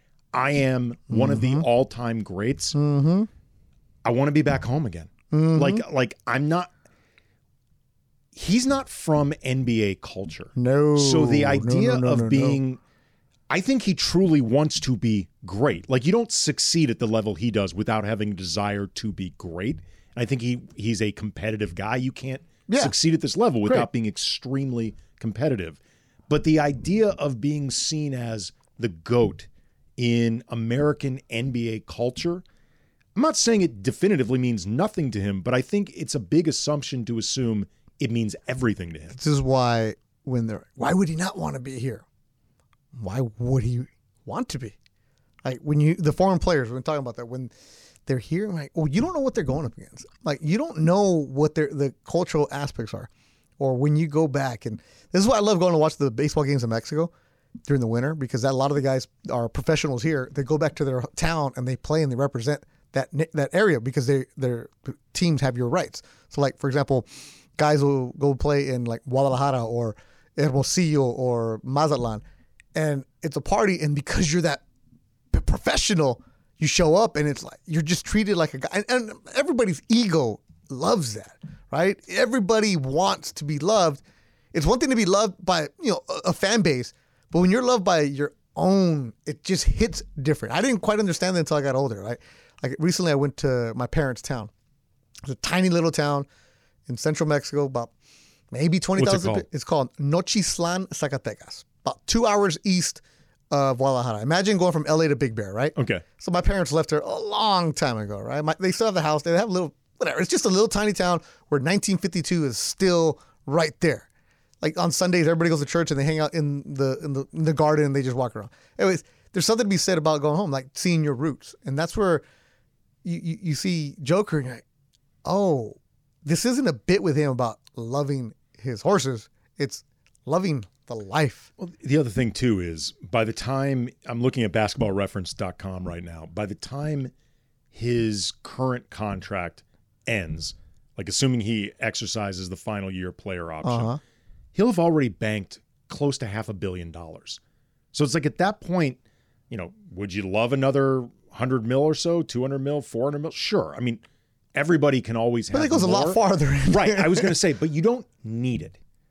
I am one of the Mm-hmm. all-time greats. I want to be back home again. Mm-hmm. Like like I'm not he's not from NBA culture. No, So the no, no, idea no, of no, no. being I think he truly wants to be great. Like you don't succeed at the level he does without having a desire to be great. And I think he he's a competitive guy. You can't Yeah. succeed at this level without being extremely competitive. But the idea of being seen as the goat in American NBA culture I'm not saying it definitively means nothing to him, but I think it's a big assumption to assume it means everything to him. This is why when they're why would he not want to be here? Why would he want to be? Like when you the foreign players, we've been talking about that. When they're here, I'm like, well, you don't know what they're going up against. Like you don't know what their the cultural aspects are. Or when you go back and this is why I love going to watch the baseball games in Mexico during the winter because that, a lot of the guys are professionals here. They go back to their town and they play and they represent that ni- that area because they their teams have your rights. So like for example, guys will go play in like Guadalajara or Hermosillo or Mazatlan, and it's a party. And because you're that p- professional, you show up and it's like you're just treated like a guy. And, and everybody's ego loves that, right? Everybody wants to be loved. It's one thing to be loved by you know a, a fan base, but when you're loved by your own, it just hits different. I didn't quite understand that until I got older. Right, like recently I went to my parents' town. It's a tiny little town in central Mexico, about maybe twenty thousand. called? It's called Nochislan, Zacatecas, about two hours east of Guadalajara. Imagine going from LA to Big Bear, right? Okay. So my parents left there a long time ago, right? My, they still have the house. They have a little, whatever. It's just a little tiny town where 1952 is still right there. Like on Sundays, everybody goes to church and they hang out in the in the, in the garden and they just walk around. Anyways, there's something to be said about going home, like seeing your roots, and that's where you you, you see Joker and you're like, oh, this isn't a bit with him about loving his horses. It's loving the life. Well, the other thing too is by the time I'm looking at basketballreference.com right now, by the time his current contract ends, like assuming he exercises the final year player option, Uh-huh. he'll have already banked close to half a billion dollars. So it's like at that point, you know, would you love another 100 mil or so, 200 mil, 400 mil? Sure. I mean, everybody can always But have it goes a lot more. farther. Right. I was going to say, but you don't need it.